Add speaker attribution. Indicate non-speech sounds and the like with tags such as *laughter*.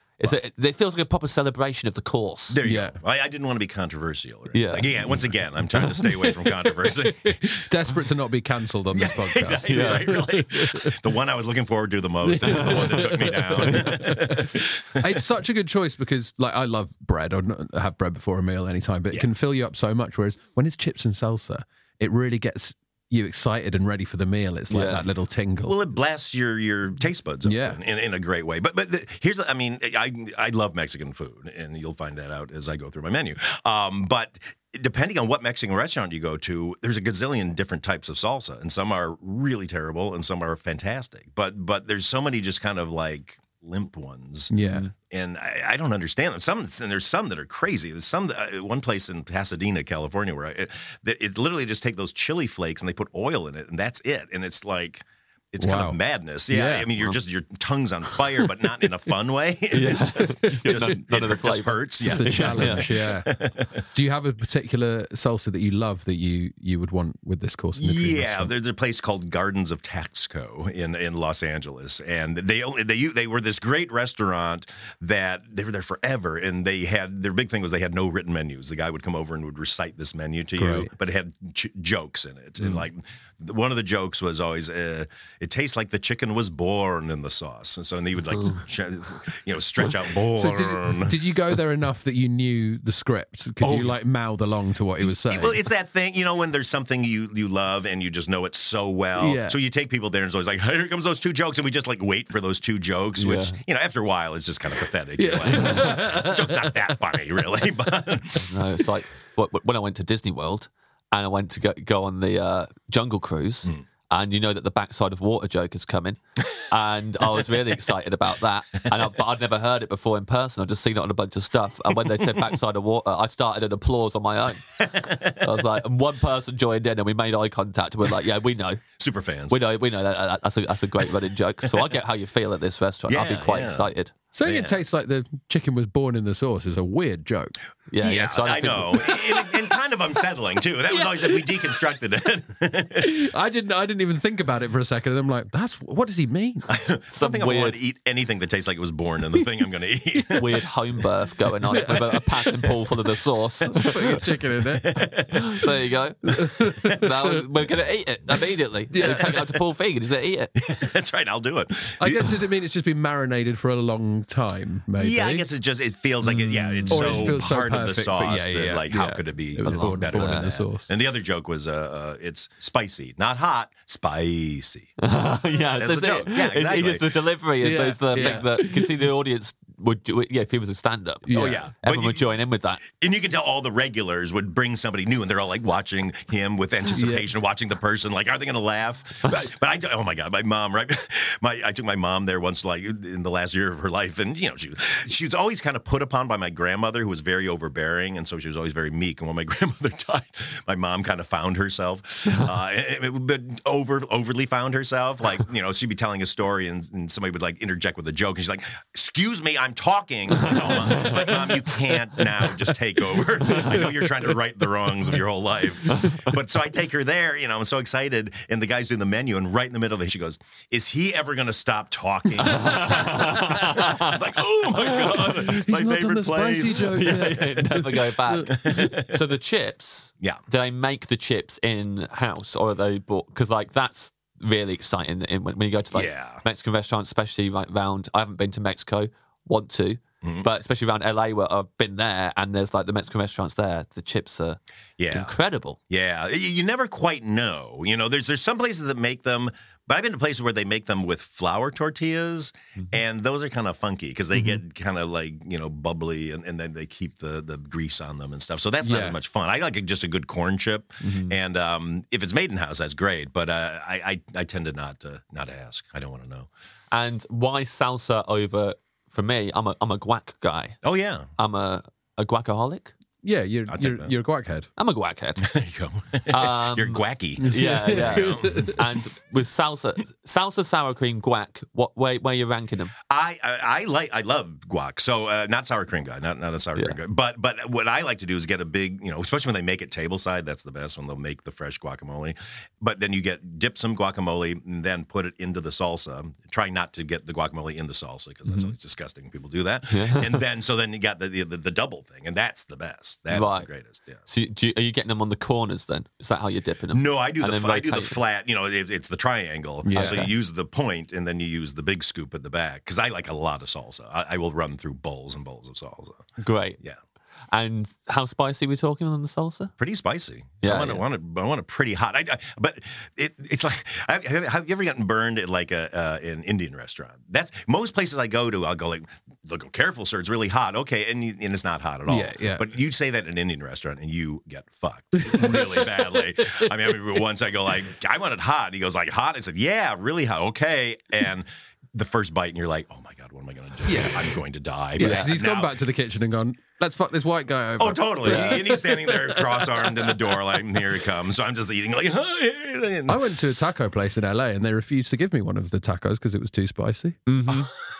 Speaker 1: It's a, it feels like a proper celebration of the course.
Speaker 2: There you
Speaker 3: Yeah.
Speaker 2: go. I, I didn't want to be controversial. Or
Speaker 1: Yeah.
Speaker 2: anything. Like, yeah. Once again, I'm trying to stay
Speaker 3: *laughs*
Speaker 2: away from controversy. *laughs*
Speaker 3: Desperate to not be cancelled on this podcast.
Speaker 2: Exactly, right, really. The one I was looking forward to the most is the one that
Speaker 3: *laughs*
Speaker 2: took me down.
Speaker 3: *laughs*
Speaker 2: *laughs*
Speaker 3: it's such a good choice because like I love bread. I'd not have bread before a meal anytime, but it can fill you up so much. Whereas when it's chips and salsa, it really gets you excited and ready for the meal. It's like
Speaker 1: Yeah.
Speaker 3: that little tingle.
Speaker 2: well, it blasts your your taste buds open
Speaker 3: Yeah.
Speaker 2: in, in a great way. But but the, here's the, I mean I I love Mexican food, and you'll find that out as I go through my menu. Um, but depending on what Mexican restaurant you go to, there's a gazillion different types of salsa, and some are really terrible, and some are fantastic. But but there's so many just kind of like limp ones.
Speaker 3: yeah.
Speaker 2: and I, I don't understand them. Some and there's some that are crazy. There's some that, uh, one place in Pasadena, California, where I, it, that it literally just take those chili flakes and they put oil in it, and that's it. And it's like. It's kind
Speaker 3: Wow.
Speaker 2: of madness. Yeah,
Speaker 3: Yeah.
Speaker 2: I mean, you're just your tongue's on fire, but not in a fun way. *laughs* yeah, just, just,
Speaker 1: None- none of the
Speaker 2: it just
Speaker 1: flavor.
Speaker 2: hurts.
Speaker 3: It's
Speaker 2: Yeah,
Speaker 3: the challenge, yeah.
Speaker 2: *laughs*
Speaker 3: Do you have a particular salsa that you love that you you would want with this course? In the dream
Speaker 2: Yeah,
Speaker 3: restaurant?
Speaker 2: there's a place called Gardens of Taxco in, in Los Angeles, and they only they they were this great restaurant that they were there forever, and they had their big thing was they had no written menus. The guy would come over and would recite this menu to you,
Speaker 3: Great. Mm.
Speaker 2: but it had ch- jokes in it, and like th- one of the jokes was always uh, it tastes like the chicken was born in the sauce, and so and they would like ch- you know stretch out born.
Speaker 3: So did, did you go there enough that you knew the script? Could you like mouth along to what he was saying?
Speaker 2: Oh, Well, it's that thing, you know, when there's something you you love and you just know it so well.
Speaker 3: Yeah.
Speaker 2: So you take people there and it's always like, here comes those two jokes, and we just like wait for those two jokes, which you know, after a while is just kind of pathetic. You're like, "The joke's not that funny, really. *laughs* But
Speaker 1: No, it's like wh- wh- when I went to Disney World and I went to go, go on the uh, Jungle Cruise,
Speaker 2: Hmm.
Speaker 1: and you know that the backside of Water Joke is coming, and I was really excited about that. And I, but I'd never heard it before in person. I'd just seen it on a bunch of stuff. And when they said backside of water, I started an applause on my own. I was like, and one person joined in, and we made eye contact. And we're like, yeah, we know,
Speaker 2: super fans.
Speaker 1: we know, we know that- that that's a that's a great running joke. So I get how you feel at this restaurant. I'll
Speaker 2: Yeah,
Speaker 1: be quite
Speaker 2: yeah.
Speaker 1: excited.
Speaker 3: Saying it tastes like the chicken was born in the sauce is a weird joke.
Speaker 1: Yeah,
Speaker 2: yeah,
Speaker 1: excited
Speaker 2: I
Speaker 1: people-
Speaker 2: know. and, and kind of unsettling too. That was always if we deconstructed it. *laughs*
Speaker 3: I didn't. I didn't even think about it for a second. And I'm like, "That's what does he mean?"
Speaker 1: Some
Speaker 2: Something I
Speaker 1: weird
Speaker 2: want to eat anything that tastes like it was born in the thing I'm going to eat. *laughs*
Speaker 1: weird home birth going on with a, a packing pool full of the sauce. *laughs*
Speaker 3: Putting a chicken in it.
Speaker 1: There you go. now we're going to eat it immediately. Yeah. Take it up to Paul Feig and just let it *laughs* eat it.
Speaker 2: That's right. I'll do it.
Speaker 3: I guess does it mean it's just been marinated for a long time? Maybe. Mm.
Speaker 2: Yeah, I guess it just it feels like it. Yeah, it's
Speaker 3: Or
Speaker 2: so
Speaker 3: it feels so
Speaker 2: part of the
Speaker 3: perfect, but
Speaker 2: sauce.
Speaker 3: yeah,
Speaker 2: that,
Speaker 3: yeah,
Speaker 2: like, how
Speaker 3: yeah.
Speaker 2: could it be
Speaker 3: It was born-
Speaker 2: better
Speaker 3: born
Speaker 2: than
Speaker 3: in the
Speaker 2: that?
Speaker 3: sauce.
Speaker 2: And the other joke was, uh, uh, it's spicy, not hot, spicy.
Speaker 1: yeah,
Speaker 2: That's the joke. Yeah,
Speaker 1: It's,
Speaker 2: exactly.
Speaker 1: it's the delivery. It's,
Speaker 3: Yeah,
Speaker 1: it's the
Speaker 3: yeah.
Speaker 1: thing that you can see the audience would. do- Yeah, if he was a stand-up.
Speaker 3: Yeah. Oh,
Speaker 2: yeah. But
Speaker 1: everyone
Speaker 2: you-
Speaker 1: would join in with that.
Speaker 2: and you can tell all the regulars would bring somebody new, and they're all like watching him with anticipation, watching the person. Like, are they going to laugh? But, but I, do- oh my god, my mom, right? *laughs* My, I took my mom there once, like in the last year of her life, and you know, she she was always kind of put upon by my grandmother, who was very overbearing, and so she was always very meek. And when my *laughs* grandmother died, my mom kind of found herself, uh, it- it- but over overly found herself. Like, you know, she'd be telling a story, and, and somebody would like interject with a joke, and she's like, "Excuse me, I'm." I'm talking. It's like, "Mom," it's like, Mom, you can't now just take over. I know you're trying to right the wrongs of your whole life. But so I take her there, you know, I'm so excited. And the guy's doing the menu, and right in the middle of it, she goes, Is he ever going to stop talking? *laughs* I was like, Oh my God.
Speaker 3: He's
Speaker 2: my
Speaker 3: not
Speaker 2: favorite
Speaker 3: done the
Speaker 2: place.
Speaker 3: spicy joke
Speaker 1: *laughs* yeah,
Speaker 3: yet.
Speaker 1: yeah, never go
Speaker 2: *laughs*
Speaker 1: back. so the chips,
Speaker 2: Yeah.
Speaker 1: do they make the chips in house or are they bought? Because like that's really exciting in, when when you go to like
Speaker 2: Yeah.
Speaker 1: Mexican restaurants, especially like round. I haven't been to Mexico, want to,
Speaker 2: Mm-hmm.
Speaker 1: but especially around LA where I've been there and there's like the Mexican restaurants there. The chips are
Speaker 2: Yeah.
Speaker 1: incredible.
Speaker 2: Yeah, y- you never quite know. You know, there's there's some places that make them, but I've been to places where they make them with flour tortillas,
Speaker 1: Mm-hmm.
Speaker 2: and those are kind of funky because they get kind of like you know bubbly, and, and then they keep the the grease on them and stuff. So that's not
Speaker 3: Yeah.
Speaker 2: as much fun. I like a, just a good corn chip,
Speaker 1: Mm-hmm.
Speaker 2: and um, if it's made in house, that's great. But uh, I, I I tend to not uh, not ask. I don't want to know.
Speaker 1: And why salsa over? For me, I'm a I'm a guac guy.
Speaker 2: Oh yeah, *laughs*
Speaker 1: I'm a a guacaholic.
Speaker 3: Yeah, you're
Speaker 2: I'll take
Speaker 3: you're,
Speaker 2: that.
Speaker 3: you're a guack head.
Speaker 1: I'm a guac head.
Speaker 2: *laughs* there you go.
Speaker 1: Um,
Speaker 2: You're quacky.
Speaker 1: Yeah, yeah. and with salsa, salsa, sour cream, guac. What where where you ranking them?
Speaker 2: I, I I like I love guac. So uh, not sour cream guy, not not a sour cream guy. But but what I like to do is get a big, you know, especially when they make it tableside. That's the best when they'll make the fresh guacamole. But then you get dip some guacamole and then put it into the salsa. Try not to get the guacamole in the salsa because that's always disgusting. when People do that. And then so then you got the the, the double thing, and that's the best. That's
Speaker 1: Right.
Speaker 2: the greatest. Yeah.
Speaker 1: So you, do you, are you getting them on the corners then? Is that how you're dipping them?
Speaker 2: No, I do
Speaker 1: And
Speaker 2: the
Speaker 1: then
Speaker 2: fl- I do the
Speaker 1: rotate it.
Speaker 2: flat. You know, it's, it's the triangle.
Speaker 3: Yeah.
Speaker 2: So you
Speaker 1: Okay.
Speaker 2: use the point, and then you use the big scoop at the back. Because I like a lot of salsa. I, I will run through bowls and bowls of salsa.
Speaker 1: Great.
Speaker 2: Yeah,
Speaker 1: And how spicy we talking on the salsa?
Speaker 2: pretty spicy.
Speaker 1: Yeah,
Speaker 2: I want it.
Speaker 1: yeah.
Speaker 2: Want it I want it pretty hot. I, I, but it, it's like have, have- have you ever gotten burned at like a uh, an Indian restaurant? That's most places I go to. I'll go like, look, oh, careful, sir. It's really hot. Okay, and you- and it's not hot at all.
Speaker 3: Yeah, yeah.
Speaker 2: But you say that in an Indian restaurant, and you get
Speaker 3: *laughs*
Speaker 2: fucked really badly. I mean, I remember once I go like, I want it hot. He goes like, hot. I said, yeah, really hot. Okay, and. The first bite, and you're like, "Oh my god, what am I going to do? Yeah. I'm going to die."
Speaker 3: Yeah,
Speaker 2: But
Speaker 3: 'cause he's
Speaker 2: now-
Speaker 3: gone back to the kitchen and gone. Let's fuck this white guy over.
Speaker 2: Oh, totally. And he's standing there cross-armed in the door, like, here he comes. So I'm just eating, like,
Speaker 3: I went to a taco place in LA and they refused to give me one of the tacos because it was too spicy.
Speaker 1: *laughs*
Speaker 2: *laughs*
Speaker 1: I,